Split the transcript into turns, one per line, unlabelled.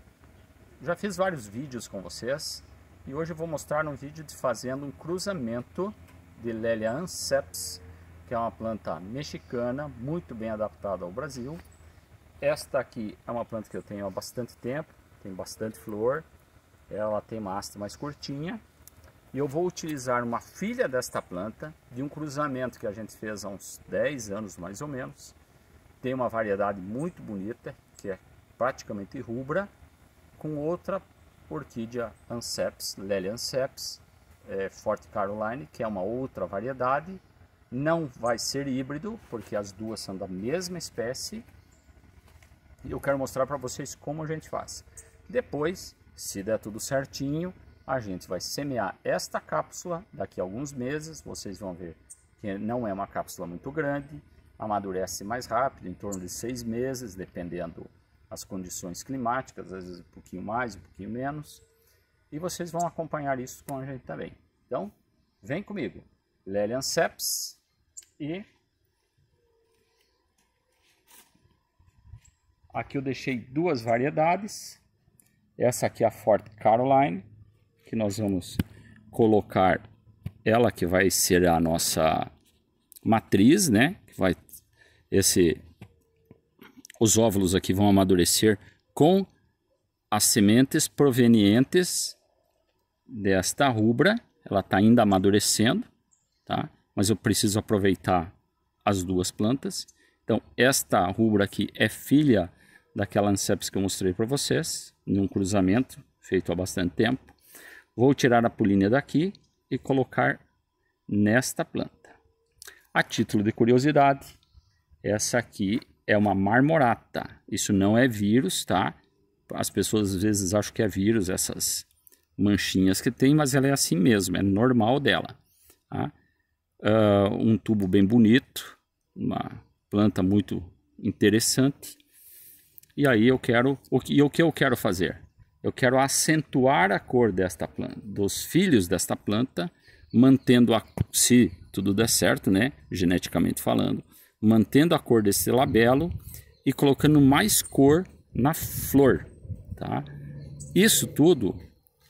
Já fiz vários vídeos com vocês e hoje vou mostrar um vídeo de fazendo um cruzamento de Lélia anceps, que é uma planta mexicana muito bem adaptada ao Brasil. Esta aqui é uma planta que eu tenho há bastante tempo, tem bastante flor, ela tem uma haste mais curtinha e eu vou utilizar uma filha desta planta de um cruzamento que a gente fez há uns 10 anos mais ou menos. Tem uma variedade muito bonita, que é praticamente rubra, com outra orquídea Anceps, Lélia Anceps, é, Forte Caroline, que é uma outra variedade. Não vai ser híbrido, porque as duas são da mesma espécie. E eu quero mostrar para vocês como a gente faz. Depois, se der tudo certinho, a gente vai semear esta cápsula daqui a alguns meses, vocês vão ver que não é uma cápsula muito grande, amadurece mais rápido, em torno de seis meses, dependendo as condições climáticas, às vezes um pouquinho mais, um pouquinho menos, e vocês vão acompanhar isso com a gente também. Então, vem comigo, Lelian Seps e aqui eu deixei duas variedades, essa aqui é a Fort Caroline, que nós vamos colocar ela que vai ser a nossa matriz, né? Que vai esse os óvulos aqui vão amadurecer com as sementes provenientes desta rubra. Ela está ainda amadurecendo, tá? Mas eu preciso aproveitar as duas plantas. Então, esta rubra aqui é filha daquela Anceps que eu mostrei para vocês, em um cruzamento feito há bastante tempo. Vou tirar a polínia daqui e colocar nesta planta. A título de curiosidade, essa aqui é uma marmorata. Isso não é vírus, tá? As pessoas às vezes acham que é vírus, essas manchinhas que tem, mas ela é assim mesmo, é normal dela. Tá? Uh, um tubo bem bonito, uma planta muito interessante. E aí eu quero, que, o que eu quero fazer? Eu quero acentuar a cor desta planta, dos filhos desta planta, mantendo a, se tudo der certo, né, geneticamente falando, mantendo a cor desse labelo e colocando mais cor na flor, tá? Isso tudo